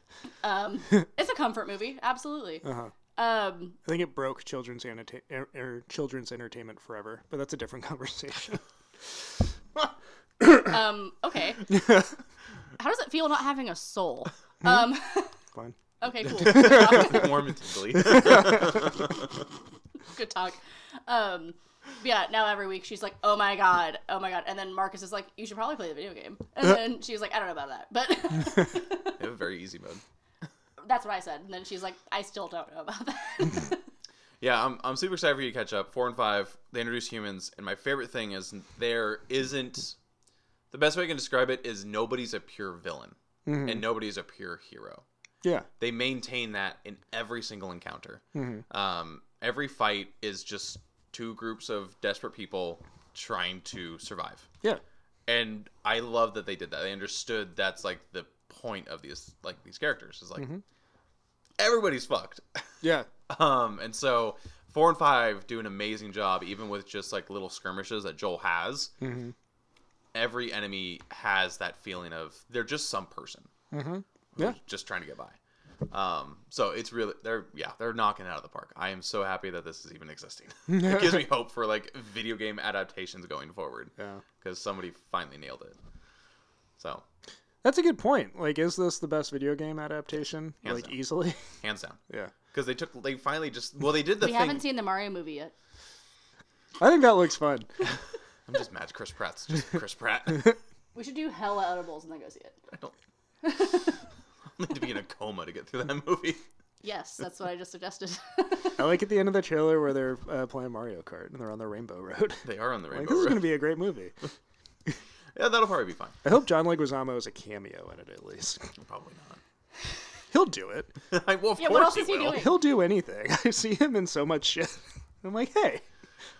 I Um, it's a comfort movie, absolutely. Um, think it broke children's annotate er, er, children's entertainment forever, but that's a different conversation. um, okay. How does it feel not having a soul? Um, Fine. okay, cool. Warm and tingly. good talk. Um, but yeah, now every week she's like, oh my god, oh my god. And then Marcus is like, you should probably play the video game. And then she's like, I don't know about that. But They have a very easy mode. that's what I said. And then she's like, I still don't know about that. Yeah, I'm, I'm super excited for you to catch up. Four and five, they introduce humans, and my favorite thing is there isn't. The best way I can describe it is nobody's a pure villain, Mm-hmm. and nobody's a pure hero. Yeah. They maintain that in every single encounter. Um, every fight is just two groups of desperate people trying to survive. Yeah. and I love that they did that. They understood that's like the point of these like these characters is like everybody's fucked. Yeah. um, and so four and five do an amazing job, even with just like little skirmishes that Joel has. Mm-hmm. Every enemy has that feeling of they're just some person Mm-hmm. Yeah. just trying to get by. Um, so it's really they're yeah they're knocking it out of the park. I am so happy that this is even existing. it gives me hope for like video game adaptations going forward. Yeah. because somebody finally nailed it. So That's a good point. Like, is this the best video game adaptation? Hands like, down. easily? hands down, yeah. because they took they finally just well they did the we thing. haven't seen the Mario movie yet. I think that looks fun. I'm just mad Chris Pratt's just Chris Pratt. We should do hella edibles and then go see it. I don't I'll need to be in a coma to get through that movie. Yes, that's what I just suggested. I like at the end of the trailer where they're uh, playing Mario Kart and they're on the Rainbow Road. They are on the like, rainbow. this is Road. going to be a great movie. Yeah, that'll probably be fine. I hope John Leguizamo is a cameo in it at least. Probably He'll do it. not. I, well, of Yeah, course what else is he will. doing? He'll do anything. I see him in so much shit. I'm like, hey,